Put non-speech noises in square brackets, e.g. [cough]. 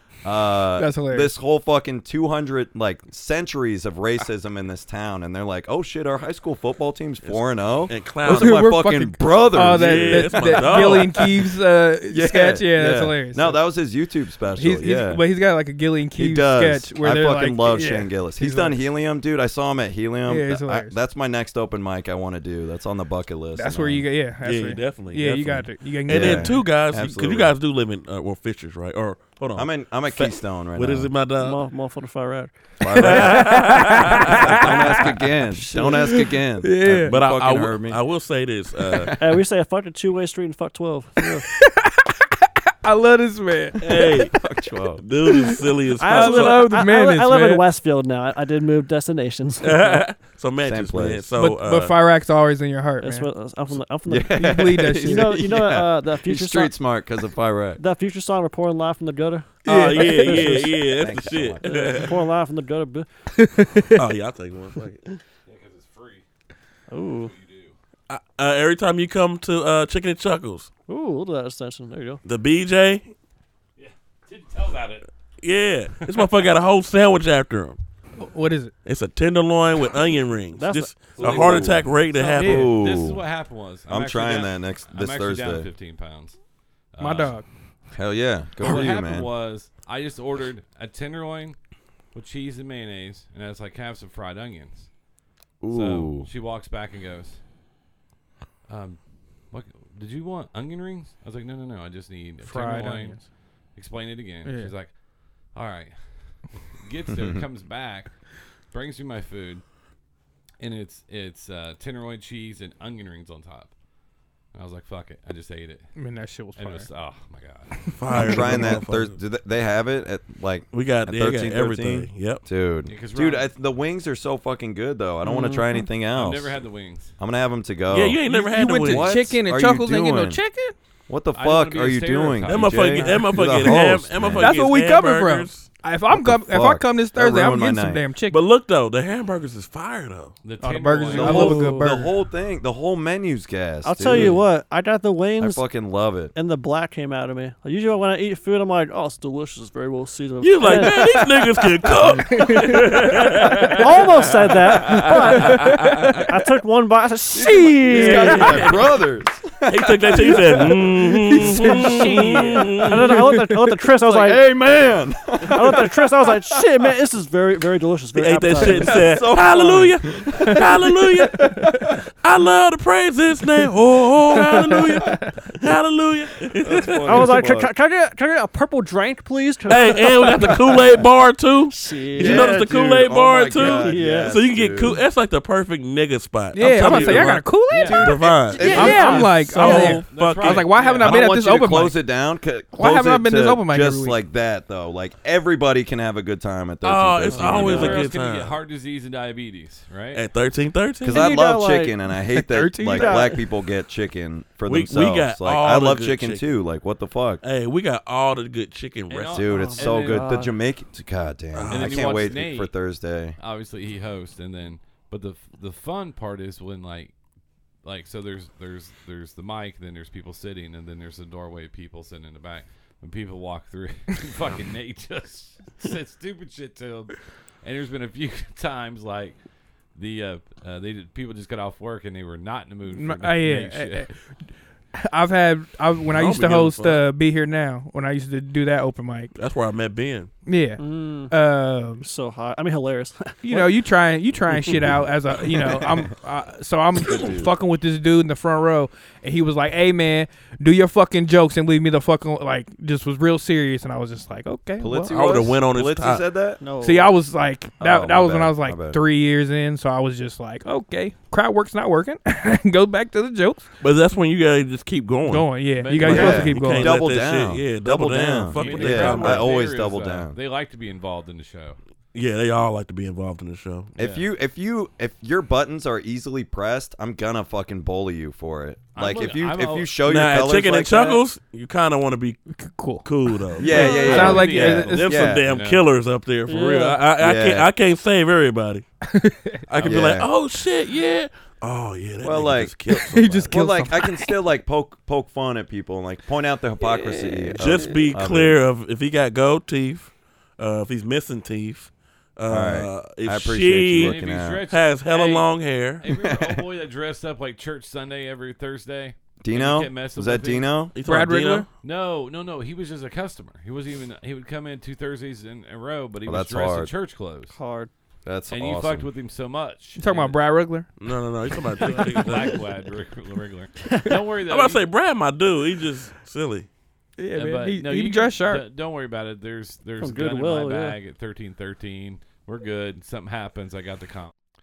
uh, That's hilarious. This whole fucking two hundred like centuries of racism in this town, and they're like, oh shit, our high school football team's four and oh?" zero. And Those [laughs] clowns. are my We're fucking, fucking- brothers. Oh, that, Yeah, that, that's my that dog. Gillian Keeves [laughs] uh, sketch. Yeah, that's hilarious. No, that was his YouTube special. he's, he's- yeah. but he's got like a Gillian Keeves He does. sketch where I they're fucking like, love yeah. Shane Gillis. He's, He's done like- Helium, dude. I saw him at Helium. Yeah, he's Th- I- hilarious. that's my next open mic I want to do. That's on the bucket list. That's and where all. you get. Yeah, that's Yeah, where- definitely, Yeah, you definitely. got it. You can And get then [laughs] Yeah, it. two guys, because absolutely. you guys do live in uh, well Fishers, right? Or hold on, I'm in. I'm at Fa- Keystone right What now. is it, my dog? Mo- motherfucker, fire out. Don't [laughs] ask [laughs] again. Don't ask again. Yeah. but But I, fucking I, will- heard me. I will say [laughs] this: uh, Hey, we say fuck the two way street and fuck twelve. Yeah. I love this man. Hey, Fuck you up. dude is silly as I fuck. live, So, love the I- I madness, li- I live man. in Westfield now. I, I did move [laughs] destinations. so man, Same just, place. man, so but uh, but Firak's always in your heart, That's man. what I'm from. The, I'm from the, [laughs] you [laughs] bleed that You shit. know, you know, uh, the He's future song, street smart because of Fire that future song, "We're pouring life from [laughs] the gutter." oh [laughs] yeah, yeah, yeah, that's the shit. Yeah, pouring life from the gutter. bi- [laughs] oh yeah, I'll take one. Fuck [laughs] it. because it's free. Ooh, I- Uh, every time you come to uh, Chicken and Chuckles, ooh, look at that extension. There you go. the BJ, Didn't tell about it. yeah, this motherfucker got a whole sandwich after him. What is it? It's a tenderloin with onion rings. That's just a- a, heart attack rate to happen. yeah. Ooh. Oh, This is what happened was I'm, actually trying down- that next I'm this actually down Thursday. 15 pounds. My Uh, dog. Hell yeah, go for what you, happened man. was I just ordered a tenderloin with cheese and mayonnaise, and I was like, "Can I have some fried onions?" Ooh, So she walks back and goes, "Um, what "Did you want onion rings?" I was like, "No, no, no. I just need a Fried tenderloin." onions. Explain it again. Yeah. She's like, "All right." [laughs] Gets there, comes back, brings me my food, and it's it's uh, tenderloin cheese and onion rings on top. And I was like, "Fuck it." I just ate it. I mean, that shit was And it fire. was, oh my god. Fire. Trying that. motherfucker. Thurs- do they, they have it at like We got, At yeah, we got 13, everything. Yep. Dude, Yeah, 'cause dude, Ron- I, the wings are so fucking good though. I don't want to try anything else. I've never had the wings. I'm gonna have them to go. Yeah, you ain't never had the Oh. went to wings. What chicken and are you chuckles ain't getting no doing? chicken. What the I don't wanna fuck be are a you doing? stereotype. That DJ? motherfucker, that You're the motherfucker, get ham, host, that man. motherfucker That's gets what we coming from. hamburgers. If I'm What com- the if I fuck? come this That Thursday, I'm ruined my getting some night. damn chicken. But look though, the hamburgers is fire though. The Oh, the tenderloin. burgers The I whole, love a good burger. The whole thing, the whole menu's gas. I'll tell you dude. what, I got the I wings fucking love it. and the black came out of me. Usually when I eat food, I'm like, oh, it's delicious, very well seasoned. You like, man, these niggas can cook. almost said that, [laughs] but I took one bite. I said, These guys are "Shit!" my brothers. he took that shit. He said, mm And then I looked at, I looked at Tris. I was Like, like, hey man, I looked at Tris. I was like, shit, man, this is very, very delicious. [laughs] He Very ate that shit appetizing." and said, So Hallelujah, Hallelujah. I love to praise His name. Oh, oh, Hallelujah, Hallelujah. I was like, can, can, can I get, can I get a purple drink, please? Can- hey, and we got the Kool Aid bar too. Shit. Did you notice the dude. Kool-Aid Oh bar, my too? God, Yeah. yes, so you can get dude. [laughs] cool. That's like the perfect nigga spot. yeah, I'm, about to say, y'all got a Kool Aid. Yeah. divine. It- I'm, Yeah. I'm like, so I'm [laughs] there. fucking. Oh, I was like, why haven't I I been don't at want this you to open close mic? it down. c- Why close haven't I it been this to open mic Just every week? like that though. Like everybody can have a good time at 13. Oh, it's 13, always you know? a Where good else can you time. get heart disease and diabetes, right? at thirteen thirteen. [laughs] Because And I you love got, like- chicken, and I hate that 13, like you got- black people get chicken for We- we themselves. got like all I the love good chicken, chicken. too. Like what the fuck, hey, we got all the good chicken And all- restaurants. dude? Oh, It's so and good. then- Uh, the Jamaican, god damn, then I you can't watch wait Nate. for Thursday. Obviously, he hosts, and then but the the fun part is when like like so there's there's there's the mic, then there's people sitting, and then there's the doorway people sitting in the back. When people walk through, [laughs] fucking Nate just [laughs] said stupid shit to him. And there's been a few [laughs] times like the uh, uh they did, people just got off work and they were not in the mood. For Mm, Nate uh, yeah, Nate's shit. uh, I've had I, when I I'll used be to giving a host fuck. uh, Be Here Now, when I used to do that open mic. That's where I met Ben. Yeah. Mm, Um, so hot. I mean, hilarious. [laughs] you know, you trying you trying shit out as a you know I'm uh, so I'm fucking with this dude in the front row, and he was like, "Hey man, do your fucking jokes and leave me the fucking like." Just was real serious, and I was just like, "Okay." well." Pulitzer I would've was? went on his Pulitzer top. said that. No. See, I was like that. Oh, that my was when bad, I was my like bad. three years in, so I was just like, "Okay, crowd work's not working." [laughs] Go back to the jokes. But that's when you gotta just keep going. Going, yeah. But- You guys Yeah. supposed to You can't keep going. let Double that down. Shit. Yeah, Double double, down. down. Fuck Yeah, what yeah. they talking I about. always There is, double uh, down. They like to be involved in the show. Yeah, they all like to be involved in the show. If you if you if your buttons are easily pressed, I'm gonna fucking bully you for it. I'm Like if looking- you I'm if all- you show your now, at colors Chicken like and Chuckles, you kind of want to be Cool. cool though. That, [laughs] yeah, yeah, yeah. Sounds like- yeah. it's- Them Yeah. some damn Yeah. killers up there for real. I, I, I Yeah. can't I can't save [laughs] everybody. I can be Yeah. like, oh shit, yeah, oh yeah. That Well, nigga like- just killed [laughs] He just Well, killed like I can still like poke poke fun at people and like point out the hypocrisy. of- Uh, Just be of it. clear of if he got gold teeth, uh, if he's missing teeth, uh, Alright. if I appreciate she you And if looking he's out. rich, has hella Hey. long hair, Hey, remember [laughs] old boy that dressed up like church Sunday every Thursday? Dino, You can't mess was with that it. Dino? You talking Brad about Dino? Riggler? No, no, no. He was just a customer. He wasn't even. He would come in two Thursdays in a row, but he Well, was that's dressed in hard. church clothes. hard. That's and awesome. you fucked with him so much. You talking about Brad Rugler? No, no, no. You talking [laughs] about Brad? Dino? Black lad, reg- regular. Don't worry. Though, I'm about to you- say Brad, my dude. He just silly. Yeah, uh, man. but He, no, he you dressed can- sharp. d- Don't worry about it. There's there's From a gun in Goodwill, my yeah. bag at thirteen thirteen. We're good. Something happens. I got the comp.